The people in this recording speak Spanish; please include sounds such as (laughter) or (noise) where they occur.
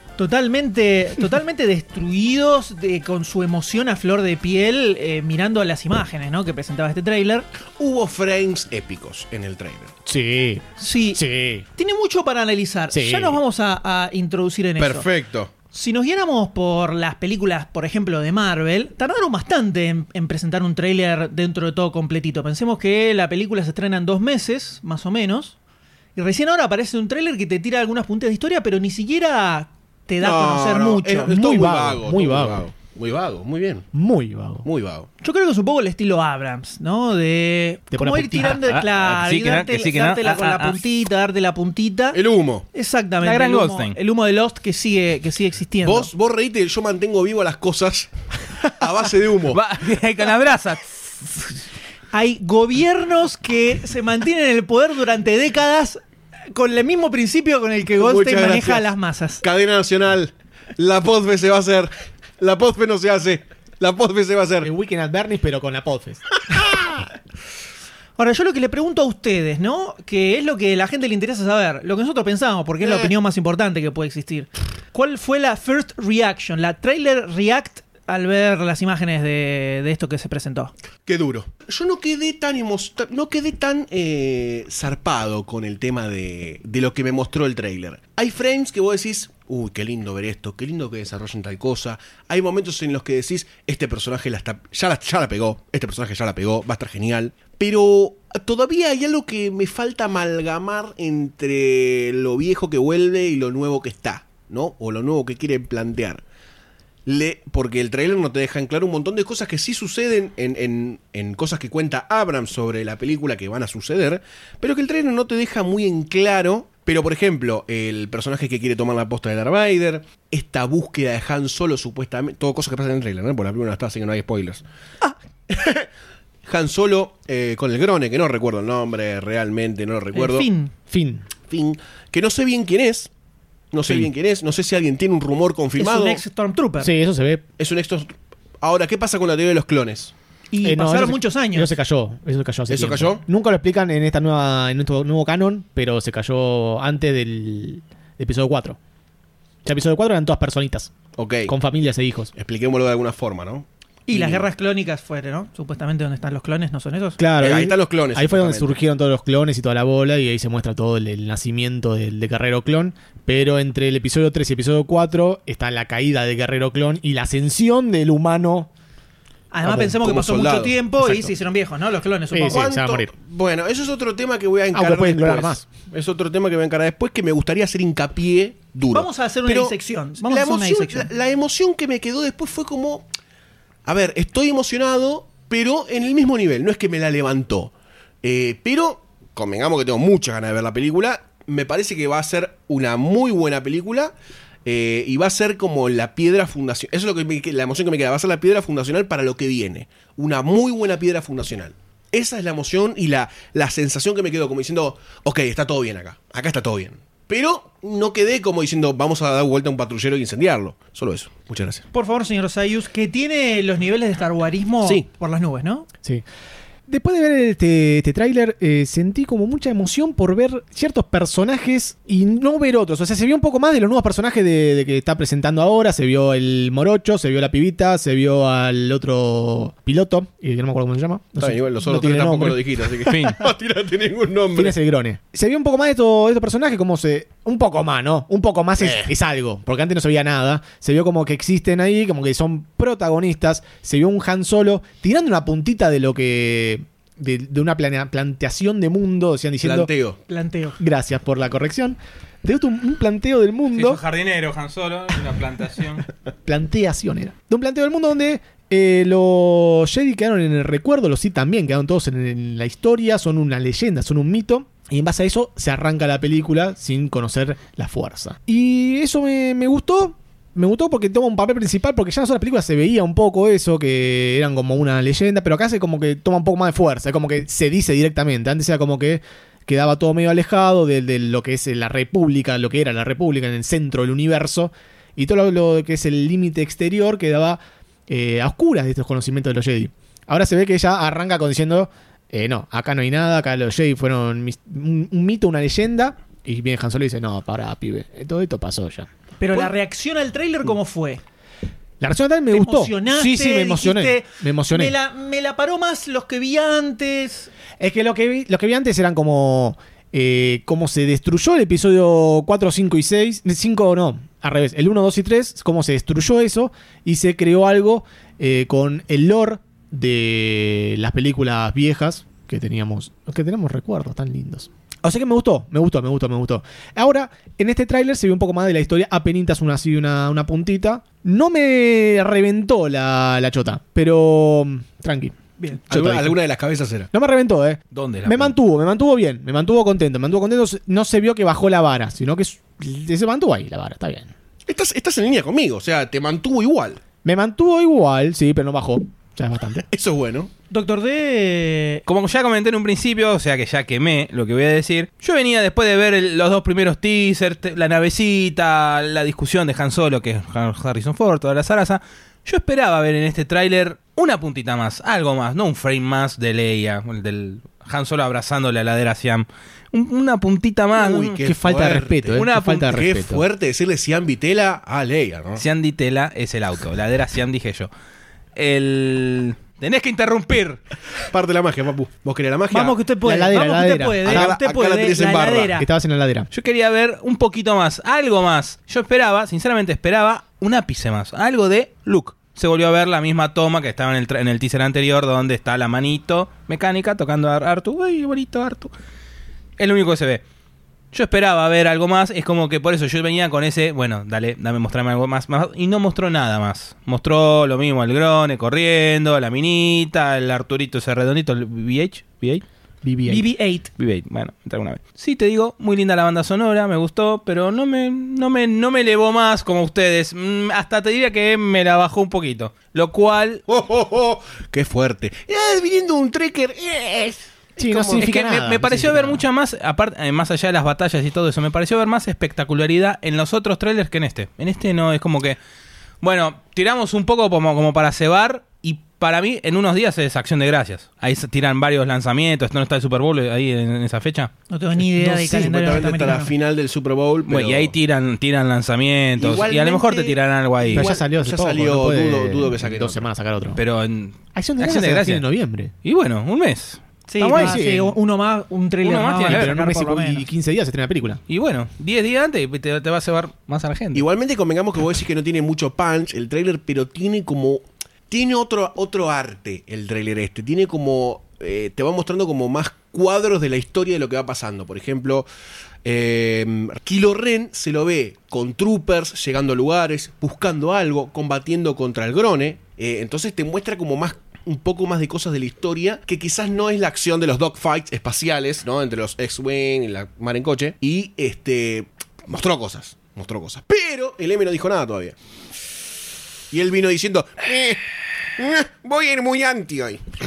Totalmente, totalmente destruidos de, con su emoción a flor de piel eh, mirando las imágenes ¿no? que presentaba este tráiler. Hubo frames épicos en el trailer. Sí. Sí, Sí. Tiene mucho para analizar. Sí. Ya nos vamos a, a introducir en eso. Perfecto. Si nos guiáramos por las películas, por ejemplo, de Marvel, tardaron bastante en, en presentar un tráiler dentro de todo completito. Pensemos que la película se estrena en dos meses, más o menos, y recién ahora aparece un tráiler que te tira algunas puntas de historia, pero ni siquiera te da a conocer No, no, mucho. es- es todo Muy muy vago, vago. muy todo vago. Muy vago, muy bien. Muy vago. Muy vago. Yo creo que es un poco el estilo Abrams, ¿no? De Te pone como ir puntita. tirando de Ah, claro, sí y que no, darte- que sí que no. dártela Ah, con ah, la ah. puntita, darte la puntita. El humo. Exactamente. La gran el humo- Goldstein. El humo de Lost que sigue, que sigue existiendo. Vos, vos reíte, yo mantengo vivo las cosas a base (laughs) de humo. Va, (laughs) con la brasa. Hay gobiernos que se mantienen en el poder durante décadas con el mismo principio con el que Goldstein Muchas maneja gracias. a las masas. Cadena nacional. La posfe se va a hacer. La posfe no se hace. La posfe se va a El hacer. Weekend at Bernie's, pero con la Podfest. Ahora, yo lo que le pregunto a ustedes, ¿no? Que es lo que a la gente le interesa saber, lo que nosotros pensamos, porque es la Eh. opinión más importante que puede existir. ¿Cuál fue la first reaction, la trailer react al ver las imágenes de, de esto que se presentó? Qué duro. Yo no quedé tan emo- ta- no quedé tan eh, zarpado con el tema de, eh, de lo que me mostró el tráiler. Hay frames que vos decís, uy, qué lindo ver esto, qué lindo que desarrollen tal cosa. Hay momentos en los que decís, este personaje la está- ya, la, ya la pegó, este personaje ya la pegó, va a estar genial. Pero ah, todavía hay algo que me falta amalgamar entre lo viejo que vuelve y lo nuevo que está, ¿no? O lo nuevo que quieren plantear. Le, porque el trailer no te deja en claro un montón de cosas que sí suceden en, en- en cosas que cuenta Abrams sobre la película que van a suceder, pero que el trailer no te deja muy en claro. Pero, por ejemplo, el personaje que quiere tomar la posta de Darth Vader, esta búsqueda de Han Solo supuestamente, todo cosas que pasan en el trailer, ¿no? Por la película no está, así que no hay spoilers. Ah. (laughs) Han Solo eh, con el Grone, que no recuerdo el nombre, realmente no lo recuerdo En fin. Fin. fin, que no sé bien quién es. No sé Sí. bien quién es. No sé si alguien tiene un rumor confirmado. Es un ex Stormtrooper. Sí, eso se ve. Es un extra- Ahora, ¿qué pasa con la teoría de los clones? Y Eh, no, pasaron eso se- muchos años. Eso se cayó. Eso se cayó hace ¿Eso tiempo. cayó? Nunca lo explican en esta nueva, en nuestro nuevo canon, pero se cayó antes del episodio 4. O sea, episodio 4 eran todas personitas, Ok. con familias e hijos. Expliquémoslo de alguna forma, ¿no? Y las guerras clónicas fueron, ¿no? Supuestamente donde están los clones, ¿no son esos? Claro, Eh, ahí están los clones, Ahí fue donde justamente. surgieron todos los clones y toda la bola, y ahí se muestra todo el, el nacimiento del de Guerrero Clon. Pero entre el episodio 3 y episodio 4 está la caída de Guerrero Clon y la ascensión del humano. Además Como- pensemos que como pasó soldado. mucho tiempo y Exacto. se hicieron viejos, ¿no? Los clones, Sí, supongo. sí. se va a morir. Ah, Bueno, eso es otro tema que voy a encarar pueden después. clonar más. Es otro tema que voy a encarar después que me gustaría hacer hincapié duro. Vamos a hacer una disección. Vamos la a hacer una emoción- disección. La, la emoción que me quedó después fue como... A ver, estoy emocionado, pero en el mismo nivel. No es que me la levantó. Eh, pero, convengamos que tengo muchas ganas de ver la película. Me parece que va a ser una muy buena película. eh, y va a ser como la piedra fundacional. Eso es lo que me que- la emoción que me queda. Va a ser la piedra fundacional para lo que viene. Una muy buena piedra fundacional. Esa es la emoción y la, la sensación que me quedó, como diciendo, ok, está todo bien acá. Acá está todo bien. Pero no quedé como diciendo, vamos a dar vuelta a un patrullero y incendiarlo. Solo eso. Muchas gracias. Por favor, señor Sayus, que tiene los niveles de Star Warismo Sí. por las nubes, ¿no? Sí. Después de ver este, este tráiler, eh, sentí como mucha emoción por ver ciertos personajes y no ver otros. O sea, se vio un poco más de los nuevos personajes de, de que está presentando ahora. Se vio el morocho, se vio la pibita, se vio al otro piloto, eh, que no me acuerdo cómo se llama. No Está sé, bien, igual los no otros tiene tres tampoco nombre. lo dijiste, así que (laughs) Fin. (laughs) no tiraste ningún Fin nombre. es el grone. Se vio un poco más de, esto- de estos personajes, como se. Un poco más, ¿no? Un poco más es, es algo, porque antes no se veía nada. Se vio como que existen ahí, como que son protagonistas. Se vio un Han solo tirando una puntita de lo que. de, de una planea- planteación de mundo, decían diciendo. Planteo. Planteo. Gracias por la corrección. De un, un planteo del mundo. jardinero, Han Solo, una plantación. planteación era. De un planteo del mundo donde eh, los Jedi quedaron en el recuerdo, los Sith también quedaron todos en, en la historia, son una leyenda, son un mito. Y en base a eso se arranca la película sin conocer la fuerza. Y eso me, me gustó. Me gustó porque toma un papel principal, porque ya en las otras películas se veía un poco eso, que eran como una leyenda, pero acá se como que toma un poco más de fuerza, es como que se dice directamente. Antes era como que quedaba todo medio alejado de, de lo que es la República, lo que era la República en el centro del universo, y todo lo, lo que es el límite exterior quedaba eh, a oscuras de estos conocimientos de los Jedi. Ahora se ve que ella arranca con diciendo, eh, no, acá no hay nada, acá los Jedi fueron mis- un, un mito, una leyenda, y viene Han Solo y dice, no, pará, pibe, eh, todo esto pasó ya. Pero la reacción al tráiler, ¿cómo fue? La reacción tal me ¿Te gustó. emocionaste? Sí, sí, me emocioné. Dijiste, me emocioné. Me la, me la paró más los que vi antes. Es que lo que vi, lo que vi antes eran como. eh, cómo se destruyó el episodio 4, 5 y 6. 5 no, al revés. El 1, 2 y 3. Cómo se destruyó eso. Y se creó algo eh, con el lore de las películas viejas que teníamos. Que tenemos recuerdos tan lindos. O sea que me gustó, me gustó, me gustó, me gustó. Ahora, en este tráiler se vio un poco más de la historia, apenitas una así, una, una puntita. No me reventó la, la chota, pero mm, tranqui. Bien. Yo te Alguna, dije. alguna de las cabezas era. No me reventó, ¿eh? ¿Dónde la Me pon- mantuvo, me mantuvo bien, me mantuvo contento, me mantuvo contento. No se vio que bajó la vara, sino que s- se mantuvo ahí la vara, está bien. Estás, estás en línea conmigo, o sea, te mantuvo igual. Me mantuvo igual, sí, pero no bajó. Ya es bastante. Eso es bueno. Doctor D. Como ya comenté en un principio, o sea que ya quemé lo que voy a decir. Yo venía después de ver el- los dos primeros teasers, te- la navecita, la discusión de Han Solo, que es Har- Harrison Ford, toda la zaraza. Yo esperaba ver en este tráiler una puntita más, algo más, no un frame más de Leia, el del Han Solo abrazando la ladera a Siam. Un- una puntita más. Uy, un- qué Qué, falta de fuerte. respeto, ¿eh? Una Qué falta de Qué respeto. fuerte decirle Cian Vitela a Leia, ¿no? Siam Ditela es el auto, ladera Siam dije yo. El... Tenés que interrumpir. Parte de la magia, papu. ¿Vos querés la magia? Vamos que usted puede. La ladera, vamos la que usted ladera. puede. Acá la- usted acá la puede. tenés en la barra. ladera. Estabas en la ladera. Yo quería ver un poquito más, algo más. Yo esperaba, sinceramente esperaba un ápice más, algo de Luke. Se volvió a ver la misma toma que estaba en el, tra- en el teaser anterior, donde está la manito mecánica tocando a Ar- Artu. ¡Uy, bonito Artu! Es lo único que se ve. Yo esperaba ver algo más, es como que por eso yo venía con ese, bueno, dale, dame, mostrame algo más, más, y no mostró nada más. Mostró lo mismo, el Grone corriendo, la minita, el Arturito ese redondito, el VH, VH, BB-8. BB-8. BB-8, bueno, entra una vez. Sí, te digo, muy linda la banda sonora, me gustó, pero no me, no me, no me elevó más como ustedes. Mm, hasta te diría que me la bajó un poquito. Lo cual. ¡Oh, oh, oh! ¡Qué fuerte! ¡Eh, viniendo un trekker! ¡Eh! Sí, no como- es significa que me- nada, me, no pareció significa ver nada. mucha más, aparte, eh, más allá de las batallas y todo eso, me pareció ver más espectacularidad en los otros trailers que en este. En este no, es como que. Bueno, tiramos un poco como, como para cebar y para mí en unos días es acción de gracias. Ahí se tiran varios lanzamientos, no está el Super Bowl eh, ahí en- en esa fecha. No tengo ni idea No de sé, calendario supuestamente está la norteamericano. final del Super Bowl. Pero... Bueno, y ahí tiran, tiran lanzamientos. Y a lo mejor te Igualmente- tiran algo ahí. Pero ya Igual, salió hace ya poco, salió, no puede dudo- dudo que saquen dos otro. semanas sacar otro. Pero en- Acción de Gracias Acción de se Gracias. tiene en noviembre. Y bueno, un mes. Sí, Estamos ahí, no, sí. sí, uno más, un trailer Uno más más. tiene van a que Pero ver, en tener un mes por lo y- menos. y 15 días se estrena la película. Y bueno, 10 días antes te, te va a cebar más a la gente. Igualmente convengamos que vos decís que no tiene mucho punch el tráiler, pero tiene como... Tiene otro, otro arte el tráiler este. Tiene como... eh, te va mostrando como más cuadros de la historia de lo que va pasando. Por ejemplo, eh, Kylo Ren se lo ve con troopers llegando a lugares, buscando algo, combatiendo contra el Grone. Eh, entonces te muestra como más un poco más de cosas de la historia, que quizás no es la acción de los dogfights espaciales, ¿no? Entre los X-Wing y la mar en coche. Y este. Mostró cosas. Mostró cosas. Pero el M no dijo nada todavía. Y él vino diciendo. "Eh, eh, voy a ir muy anti hoy.